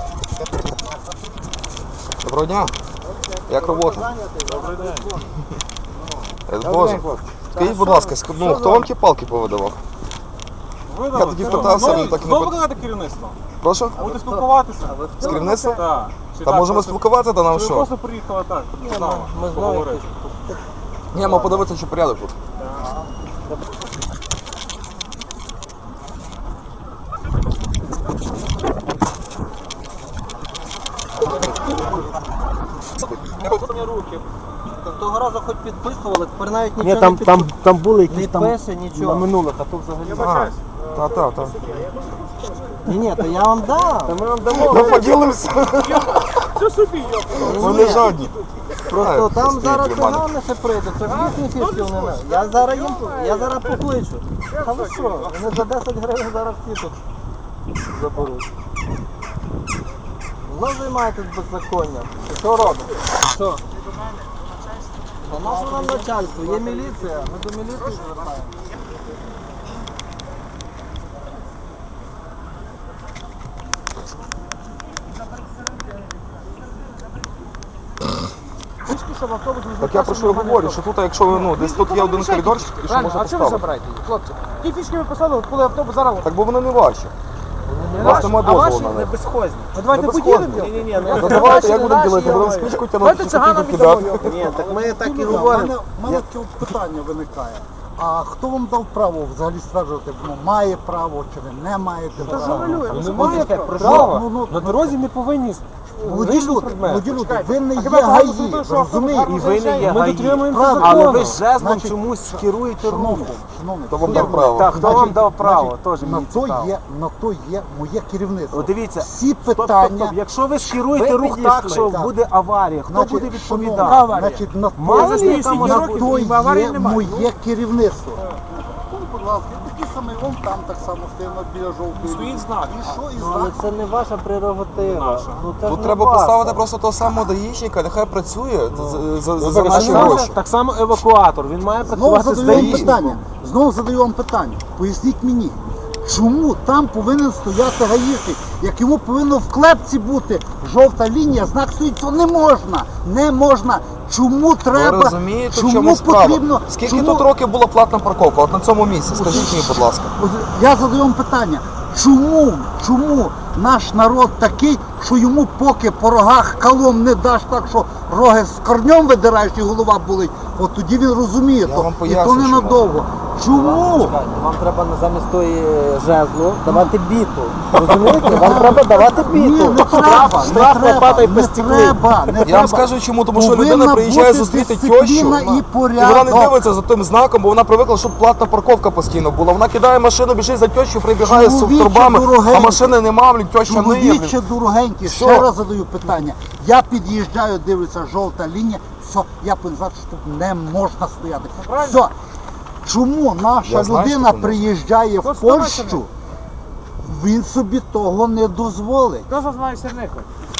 Доброго дня. Як робота? Добрий день. Боже. Скажіть, будь ласка, ну, хто вам ті палки повидавав? Ви Я тоді питався, він так і не Знову пит- керівництво? Прошу? Будете спілкуватися? З керівництвом? Так. Та можемо спілкуватися, та нам що? просто приїхали так, з нами поговорити? Ні, ми подивитися, чи порядок тут. Того разу хоч підписували, тепер навіть Ні, нічого там, не, там, там були не якісь там пише, на нічого. минулих, а то взагалі. А, та, та, та. Ні, ні, то я вам дам. Та ми вам дамо. Ну поділимося. Вони жодні. Просто А, там зараз мене. цигани ще прийдуть, це ж їхні фішки вони не. Я зараз їм, я зараз покличу. Та ви що, вони за 10 гривень зараз всі тут заберуть. Знов займаєтесь беззаконням. Що робите? Що? Та наше нам начальство, є міліція, ми до міліції звертаємо. Так я про що і говорю, що тут, якщо ви, ну, десь тут є один коридорчик, і що можна а чого поставити. ви забираєте їх, хлопці? Ті фішки ви писали, коли автобус зараз. Так бо вони не ваші. У вас а ваші дозволу на Не них. безхозні. Ну давайте поділимо. безхозні. Ні, ні, ні, Ну давайте, як будемо ділити? Будемо спичку тягнути, Давайте циганам тут віддамо кидати? його. Ні, так ми так і У говоримо. мене, у мене таке от питання виникає. А хто вам дав право взагалі стверджувати, ну, має право чи ви не маєте права? Немає Право? Ну, ну, На дорозі не повинні молоді люди, ви не є гаї, що розумієте? І ви не є Ми гаї. дотримуємося Правильно. Але ви жезлом Значить, чомусь керуєте рухом. Шановний, вам дав право? Так, хто вам дав право? Теж на мені то цікаво. є, на то є моє керівництво. От дивіться, Всі стоп, стоп, питання, стоп. Якщо ви скеруєте рух так, що так. буде аварія, хто значить, буде шановний, відповідати? Значить, на Мало то, ли, яка може на бути, то аварії є немає. моє керівництво. Будь ласка, такий самий вон там так само стоїть біля жовтої. Стоїть знак. І що, і Ну, але знак? це не ваша прерогатива. Наша. Ну, це ж Тут не треба ваша. поставити просто того самого даїшника, нехай працює за, за, за Так наші само- гроші. Так само евакуатор, він має Знову працювати з задаю вам ДАІ. питання. Знову задаю вам питання. Поясніть мені, чому там повинен стояти гаїшник, як йому повинно в клепці бути жовта лінія, знак стоїть, що не можна, не можна. Чому Ви треба? розумієте, в чому чому справа? потрібно? Скільки чому- тут років була платна парковка? От на цьому місці, скажіть мені, будь ласка. Я задаю вам питання. Чому, чому наш народ такий, що йому поки по рогах калом не даш так, що роги з корнем видираєш і голова болить, от тоді він розуміє, Я то, вам і то поясню, ненадовго. Чому? Вам треба замість тої жезлу давати біту. Розумієте? Вам треба давати Ні, біту. не треба, штраф не не треба, падай по не стеклу. треба, не Я треба. вам скажу чому, тому що Повинна людина приїжджає бути зустріти дисципліна і і вона не порядок. дивиться за тим знаком, бо вона привикла, щоб платна парковка постійно була. Вона кидає машину, біжить за тещу, прибігає з Чоловіче турбами, а дорогенький. машини нема, блін, теща не є. Чоловіче дорогенькі, Все. ще раз задаю питання. Я під'їжджаю, дивлюся, жовта лінія, все, я повинен знати, що тут не можна стояти. Все. Чому наша Я знаю, людина що приїжджає в Просто Польщу, він собі того не дозволить. Хто зазнає сірника?